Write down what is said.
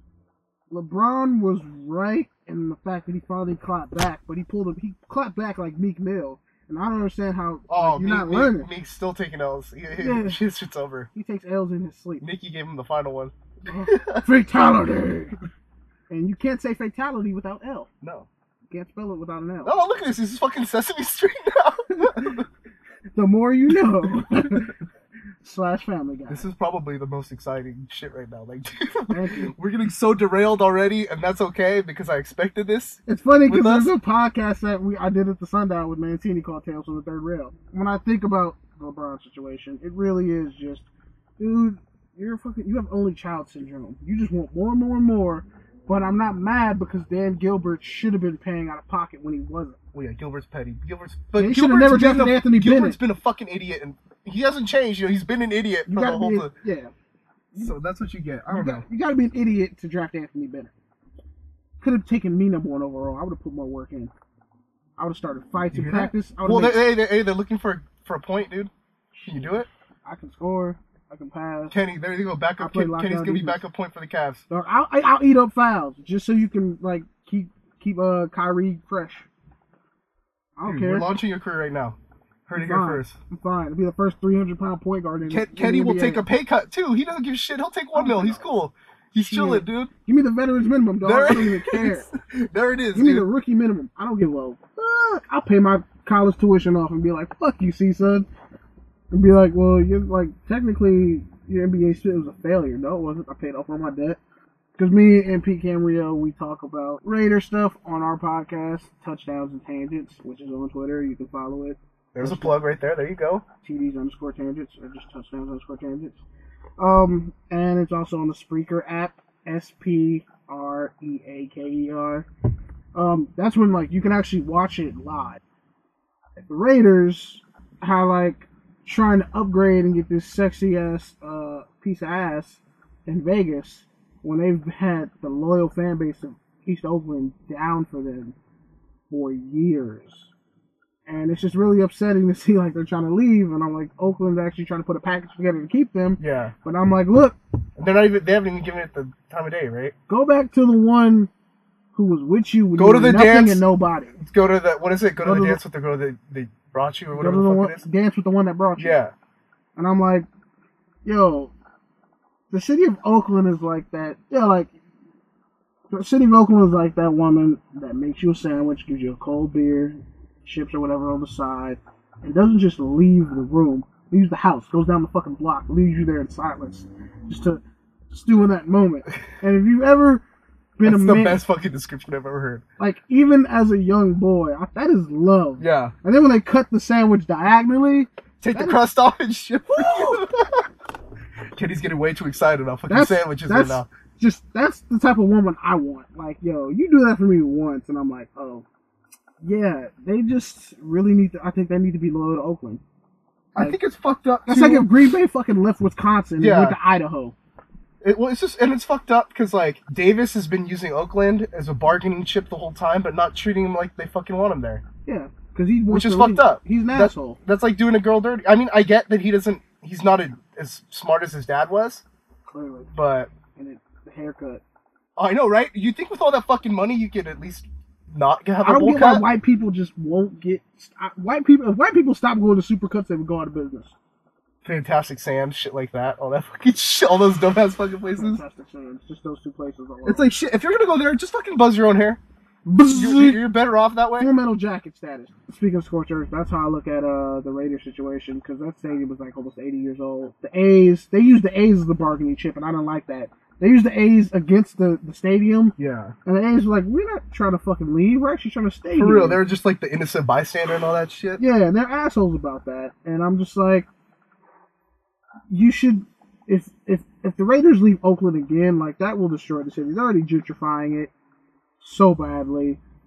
LeBron was right in the fact that he finally clapped back, but he pulled him. He clapped back like Meek Mill, and I don't understand how like, Oh, you're Meek- not Meek- learning. Meek's still taking L's. He, he, Yeah. His shit's over. He takes L's in his sleep. Nikki gave him the final one. fatality. And you can't say fatality without L. No. You can't spell it without an L. Oh, look at this. This is fucking Sesame Street now. The more you know. Slash Family Guy. this is probably the most exciting shit right now. Like, Thank you. we're getting so derailed already, and that's okay because I expected this. It's funny because With there's us? a podcast that we I did at the Sundown with Mancini called Tales from the Third Rail. When I think about the LeBron situation, it really is just, dude, you're fucking, you have only child syndrome. You just want more and more and more. But I'm not mad because Dan Gilbert should have been paying out of pocket when he wasn't. Well, Oh, yeah, Gilbert's petty. Gilbert's but They Gilbert's should've never been drafted a, Anthony Gilbert's Bennett. been a fucking idiot, and he hasn't changed. You know, he's been an idiot You for the gotta whole. be, time. yeah. So that's what you get. I You got, you got to be an idiot to draft Anthony Bennett. Could have taken me number one overall. I would have put more work in. I would have started fights in You hear that? practice. I, Well, would've they, made, hey, they, hey, they're looking for for a point, dude. Can you do it, I can score. I can pass. Kenny? There you go. I Backup. play Ken, Kenny's lockdown gonna be defense. backup point for the Cavs. Dog, I'll, I- I'll eat up fouls just so you can like keep keep uh Kyrie fresh. I don't Dude, care. Hmm, We're launching your career right now. Heard it here Fine. first. I'm fine. I'll be the first 300 pound point guard in. Ken, in the Kenny will NBA. take a pay cut too. He doesn't give a shit. He'll take one mil. He's cool. He's Shit. chilling, dude. Give me the veterans minimum, dog. There I don't even it care. is. There it is, Give me the dude. rookie minimum. I don't give a fuck. I'll pay my college tuition off and be like, fuck you, C son. And be like, well, you're like, technically, your NBA shit was a failure. No, it wasn't. I paid off all my debt. Because me and Pete Camarillo, we talk about Raider stuff on our podcast, Touchdowns and Tangents, which is on Twitter. You can follow it. There's a plug right there. There you go. TDs underscore tangents or just touchdowns underscore tangents. Um, and it's also on the Spreaker app, S P R E A K E R. Um, that's when like you can actually watch it live. The Raiders how like trying to upgrade and get this sexy ass uh, piece of ass in Vegas when they've had the loyal fan base of East Oakland down for them for years and it's just really upsetting to see like they're trying to leave, and I'm like Oakland's actually trying to put a package together to keep them, Yeah. but I'm like, look, They're not even. They haven't even given it the time of day, right? go back to the one who was with you when Go you to were the nothing dance. and nobody. Let's go to the. What is it? Go, Go to to the the- dance with the girl that they brought you Go or to whatever the the fuck one, it is. dance with the one that brought you. Yeah. And I'm like, yo, the city of Oakland is like that. Yeah, like the city of Oakland is like that woman that makes you a sandwich, gives you a cold beer, chips or whatever on the side, and doesn't just leave the room. leaves the house, goes down the fucking block, leaves you there in silence, just to stew in that moment. And if you've ever been That's a the man, best fucking description I've ever heard. like even as a young boy, I, that is love. Yeah. And then when they cut the sandwich diagonally, Take the That- crust off and shit. Kenny's getting way too excited about fucking That's- sandwiches right that's- now. just that's the type of woman I want. Like, yo, you do that for me once, and I'm like, oh, yeah, they just really need to. I think they need to be loyal to Oakland. I think it's fucked up. That's too. like if Green Bay fucking left Wisconsin Yeah. and went to Idaho. It, well, it's just and it's fucked up because like Davis has been using Oakland as a bargaining chip the whole time, but not treating him like they fucking want him there. Yeah, because he wants Which is to fucked leave. up. He's an That's- asshole. That's like doing a girl dirty. I mean, I get that he doesn't. He's not a, as smart as his dad was, Clearly, but and it, the haircut. I know, right? You think with all that fucking money, you could at least not have I a don't bowl get why cut? white people just won't get I- white people. If white people stop going to supercuts, they would go out of business. Fantastic Sam, shit like that, all that fucking shit, all those dumbass fucking places. Fantastic Sam's, just those two places. Alone. Mm-hmm. It's like shit. If you're gonna go there, just fucking buzz your own hair. You, Bzzz. you're better off that way. Full Metal Jacket status. Speaking of scorched earth, that's how I look at uh the Raiders situation because that stadium was like almost 80 years old. The A's, they used the A's as the bargaining chip, and I don't like that. They used the A's against the, the stadium, Yeah, and the A's were like, we're not trying to fucking leave. We're actually trying to stay for here." real. They're just like the innocent bystander and all that shit. Yeah, and they're assholes about that. And I'm just like, you should. If if if the Raiders leave Oakland again, like that will destroy the city. They're already gentrifying it so badly.